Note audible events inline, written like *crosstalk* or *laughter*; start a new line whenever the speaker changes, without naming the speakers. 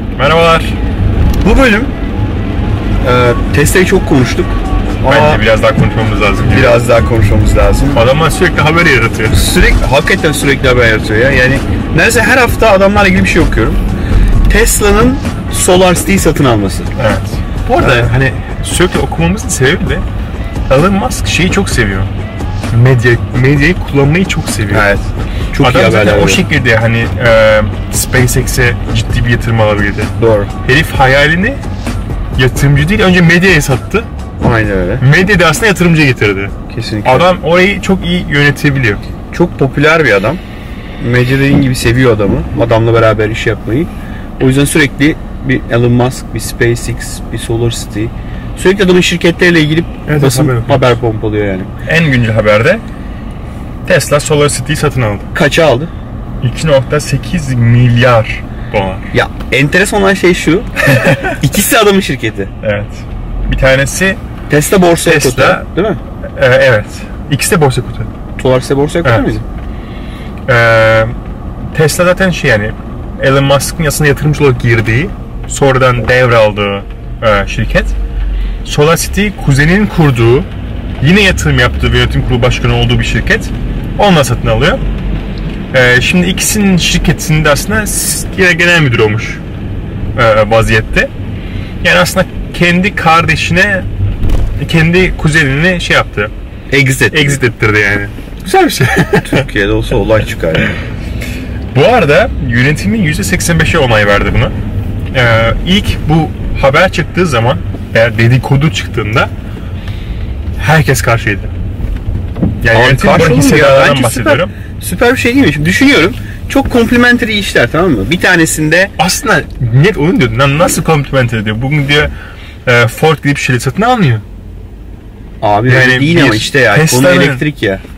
Merhabalar.
Bu bölüm e, Tesla'yı çok konuştuk. Ama
Bence biraz daha konuşmamız lazım. gibi.
biraz daha konuşmamız lazım.
Adamlar sürekli haber yaratıyor.
Sürekli, hakikaten sürekli haber yaratıyor ya. Yani neredeyse her hafta adamlarla ilgili bir şey okuyorum. Tesla'nın SolarCity'yi satın alması.
Evet.
Bu arada
hani sürekli okumamızın sebebi de Elon Musk şeyi çok seviyor. Medya, medyayı kullanmayı çok seviyor.
evet. Çok
Adam
iyi
zaten
haberler.
o
veriyor.
şekilde hani e, SpaceX'e ciddi bir yatırım alabildi.
Doğru.
Herif hayalini yatırımcı değil önce medyaya sattı.
Aynen öyle.
Medya da aslında yatırımcı getirdi.
Kesinlikle.
Adam orayı çok iyi yönetebiliyor.
çok popüler bir adam. Mece dediğin gibi seviyor adamı. Adamla beraber iş yapmayı. O yüzden sürekli bir Elon Musk, bir SpaceX, bir SolarCity. Sürekli adamın şirketleriyle ilgili
Evet,
basın
haber
haber,
okuyoruz.
pompalıyor yani.
En güncel haberde Tesla SolarCity'yi satın aldı.
Kaça aldı?
2.8 milyar dolar.
Ya enteresan olan şey
*laughs*
şu. ikisi adamın şirketi.
Evet. Bir tanesi
Tesla borsaya
Tesla.
kotar. Değil mi?
e, evet. İkisi de borsa kutu.
Solarse borsaya kotar
Evet.
mıydı?
E, Tesla zaten şey yani Elon Musk'ın aslında yatırımcı olarak girdiği, sonradan devraldığı e, şirket. SolarCity kuzeninin kurduğu, yine yatırım yaptığı ve yönetim kurulu başkanı olduğu bir şirket. Onunla satın alıyor. E, şimdi ikisinin şirketinde aslında s- yine genel müdür olmuş e, vaziyette. Yani aslında kendi kardeşine, kendi kuzenini şey yaptı.
Exit.
Exit ettirdi yani. Güzel bir şey.
*laughs* Türkiye'de olsa olay çıkar. yani.
Bu arada yönetimin %85'e onay verdi buna. Ee, ilk bu haber çıktığı zaman, eğer dedikodu çıktığında herkes karşıydı. Yani
Abi
yönetim
karşı
bana
olur mu ya?
hissedarlardan
Bence süper,
bahsediyorum.
süper bir şey değil mi? Şimdi düşünüyorum. Çok complimentary işler tamam mı? Bir tanesinde
Aslında net onu diyordu. Lan nasıl kompliment ediyor? Bugün diyor e, Ford gidip şirket satın almıyor.
Abi yani
Yani
değil
bir
ama işte ya. Konu
Tesla'nın-
elektrik ya.